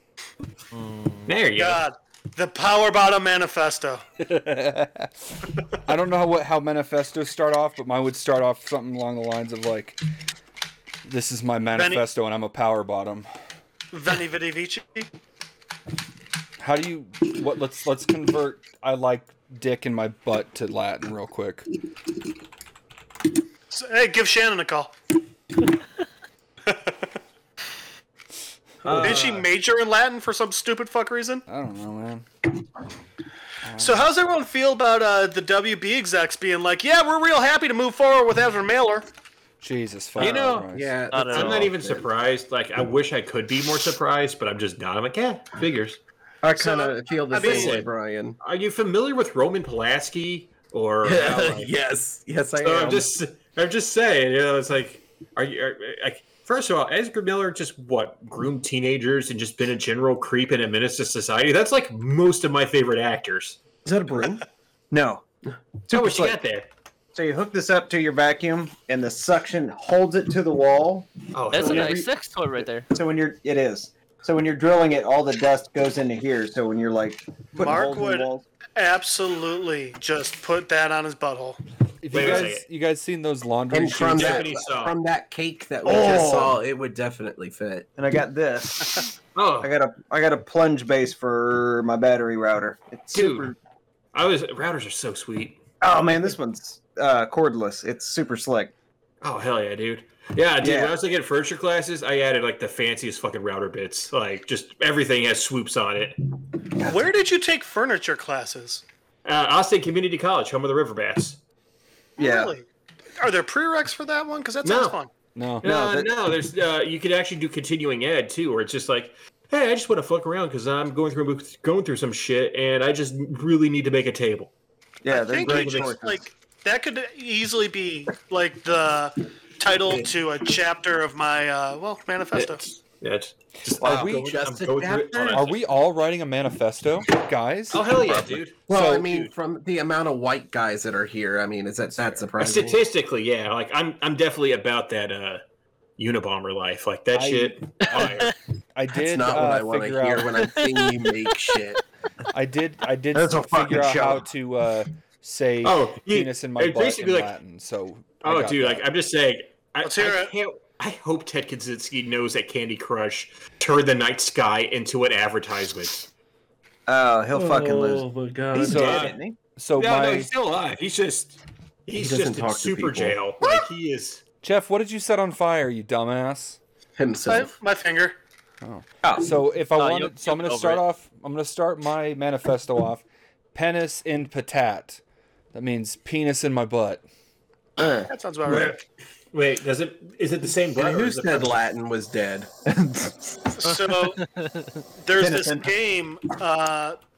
There you go. God. The power bottom manifesto. I don't know how, what how manifestos start off, but mine would start off something along the lines of like, "This is my manifesto, and I'm a power bottom." Veni Vidi Vici. How do you? What? Let's let's convert. I like dick in my butt to Latin real quick. So, hey, give Shannon a call. Did she major in Latin for some stupid fuck reason? I don't know, man. So how's everyone feel about uh, the WB execs being like, yeah, we're real happy to move forward with Ezra Mailer? Jesus fucking know, Christ. Yeah, Not at I'm all. not even surprised. Like, I wish I could be more surprised, but I'm just not. I'm like, yeah, figures. I kind of feel the I mean- same way, Brian. Are you familiar with Roman Pulaski or? Ally? yes, yes, I So am. I'm just, I'm just saying, you know, it's like, are you, are, like, first of all, Ezra Miller just what groomed teenagers and just been a general creep and a menace to society. That's like most of my favorite actors. Is that a broom? No. So what you got there? So you hook this up to your vacuum, and the suction holds it to the wall. Oh, That's a yeah. nice sex toy right there. So when you're, it is. So when you're drilling it, all the dust goes into here. So when you're like putting Mark holes in would- the walls, Absolutely. Just put that on his butthole. If Wait you a guys, second. you guys seen those laundry? And from sheets? that, Oh. Japanese saw. from that cake that we just saw, it would definitely fit. and I got this. I oh, got a, I got a plunge base for my battery router. It's super. dude, I was routers are so sweet. Oh man, this one's uh, cordless. It's super slick. Oh hell yeah, dude. Yeah, dude. When Yeah. I was taking furniture classes, I added like the fanciest fucking router bits. Like just everything has swoops on it. Where did you take furniture classes? Uh, Austin Community College, home of the River Bats. Yeah. Really? Are there prereqs for that one? Because that sounds No. fun. No. No, No, that- no. There's uh, you could actually do continuing ed too, where it's just like, hey, I just want to fuck around because I'm going through going through some shit, and I just really need to make a table. Yeah, I they're think great you choices. just, like that could easily be like the title to a chapter of my uh, well manifesto. That's just Are I'm we going- just I'm going through it on a- Are we all writing a manifesto, guys? Oh hell yeah, dude! Well, So- I mean, from the amount of white guys that are here, I mean, is that that surprising? Statistically, yeah. Like I'm, I'm definitely about that uh, Unabomber life. Like that I- shit. fire. I That's did not what uh, I want to figure hear out. when I'm seeing you make shit. I did. I did That's a fucking figure out show. how to uh, say Oh, you- penis in my it's butt in basically like- Latin. So. I oh got dude, that. like I'm just saying. I, Let's hear I it. can't. I hope Ted Kaczynski knows that Candy Crush turned the night sky into an advertisement. Oh, he'll fucking lose. my god! He's So- dead, isn't he? so uh, No, my no, he's still alive. He's just He's doesn't just in talk to people. super jail. Like he is. Jeff, what did you set on fire, you dumbass? My, himself. my finger. So if I Oh, want, you'll- to so I'm you'll going to over start it. off. I'm going to start my manifesto off. Penis in patat. That means penis in my butt. That sounds about right. Wait, does it? Is it the same And brother? who Is it said the- Latin was dead? So there's this game. Uh,